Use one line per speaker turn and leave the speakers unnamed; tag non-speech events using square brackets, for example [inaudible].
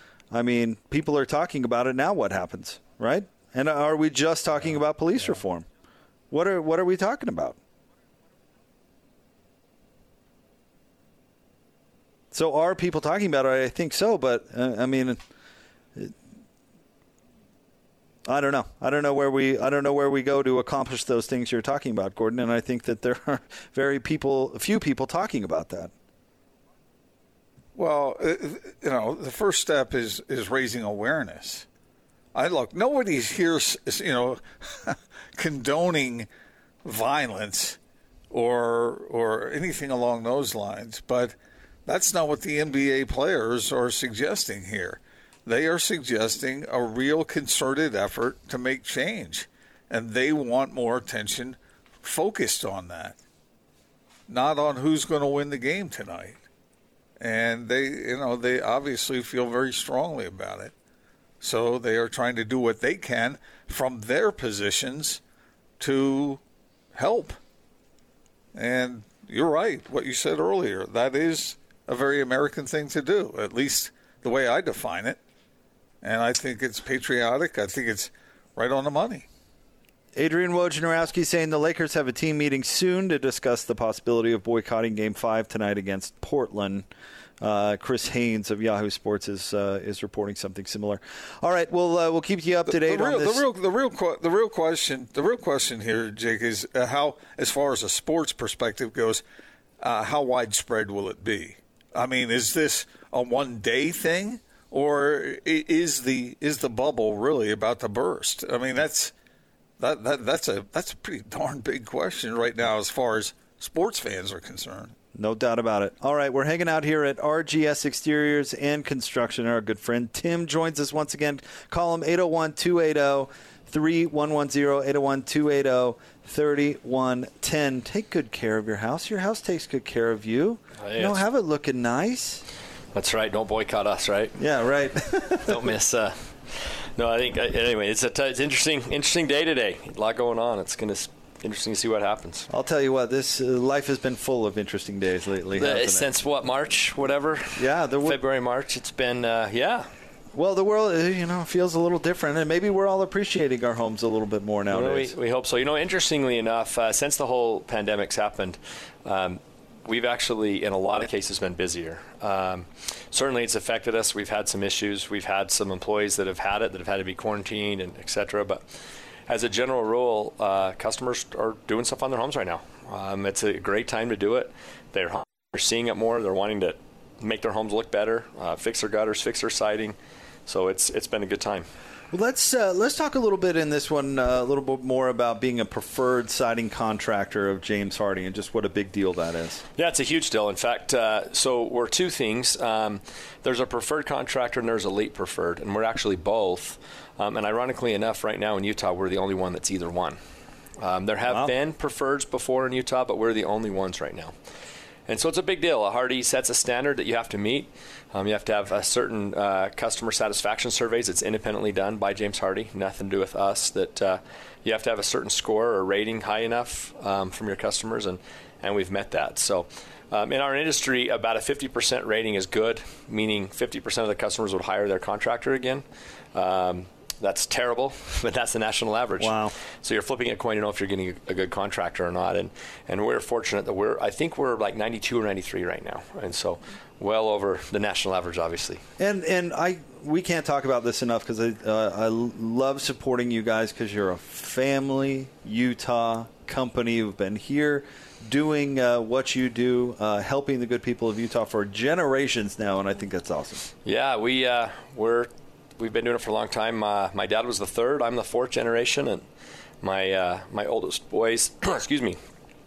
I mean, people are talking about it now. What happens, right? And are we just talking about police reform? What are what are we talking about? So are people talking about it? I think so, but uh, I mean, it, I don't know. I don't know where we I don't know where we go to accomplish those things you're talking about, Gordon. And I think that there are [laughs] very people, few people talking about that.
Well, uh, you know, the first step is is raising awareness. I look, nobody's here, you know, [laughs] condoning violence or or anything along those lines, but that's not what the NBA players are suggesting here. They are suggesting a real concerted effort to make change, and they want more attention focused on that, not on who's going to win the game tonight. And they, you know, they obviously feel very strongly about it. So they are trying to do what they can from their positions to help. And you're right, what you said earlier. That is a very American thing to do, at least the way I define it. And I think it's patriotic. I think it's right on the money.
Adrian Wojnarowski saying the Lakers have a team meeting soon to discuss the possibility of boycotting Game Five tonight against Portland. Uh, Chris Haynes of Yahoo Sports is uh, is reporting something similar. All right, we'll uh, we'll keep you up to date
the, the real,
on this.
The real, the real, the real question, the real question here, Jake, is uh, how, as far as a sports perspective goes, uh, how widespread will it be? I mean, is this a one day thing, or is the is the bubble really about to burst? I mean, that's that, that that's a that's a pretty darn big question right now as far as sports fans are concerned.
No doubt about it. All right, we're hanging out here at RGS Exteriors and Construction. Our good friend Tim joins us once again. Call him 801 280 3110 801 280 3110. Take good care of your house. Your house takes good care of you.
Oh,
you know, have it looking nice.
That's right. Don't boycott us, right?
Yeah, right. [laughs]
Don't miss. Uh, no, I think anyway. It's a t- it's interesting interesting day today. A lot going on. It's gonna interesting to see what happens.
I'll tell you what, this uh, life has been full of interesting days lately.
The, since what March, whatever.
Yeah, the
February, March. It's been uh, yeah.
Well, the world, uh, you know, feels a little different, and maybe we're all appreciating our homes a little bit more nowadays.
We, we, hope so. You know, interestingly enough, uh, since the whole pandemic's happened, um, we've actually, in a lot of cases, been busier. Um, certainly, it's affected us. We've had some issues. We've had some employees that have had it that have had to be quarantined and et cetera. But as a general rule, uh, customers are doing stuff on their homes right now. Um, it's a great time to do it. They're, they're seeing it more. They're wanting to make their homes look better, uh, fix their gutters, fix their siding. So it's it's been a good time.
Well, let's uh, let's talk a little bit in this one uh, a little bit more about being a preferred siding contractor of James Hardie and just what a big deal that is.
Yeah, it's a huge deal. In fact, uh, so we're two things. Um, there's a preferred contractor and there's elite preferred, and we're actually both. Um, and ironically enough, right now in Utah, we're the only one that's either one. Um, there have wow. been preferreds before in Utah, but we're the only ones right now. And so it's a big deal. A Hardie sets a standard that you have to meet. Um, you have to have a certain uh, customer satisfaction surveys. It's independently done by James Hardie, nothing to do with us. That uh, you have to have a certain score or rating high enough um, from your customers, and, and we've met that. So um, in our industry, about a 50% rating is good, meaning 50% of the customers would hire their contractor again. Um, that's terrible, [laughs] but that's the national average.
Wow.
So you're flipping a coin to know if you're getting a, good contractor or not. And, and we're fortunate that we're, I think we're like 92 or 93 right now. And so well over the national average, obviously.
And, and I, we can't talk about this enough because I, uh, I love supporting you guys because you're a family Utah company who've been here doing uh, what you do, uh, helping the good people of Utah for generations now, and I think that's awesome.
Yeah, we uh, we're we've been doing it for a long time. Uh, my dad was the third. I'm the fourth generation, and my uh, my oldest boys, [clears throat] excuse me,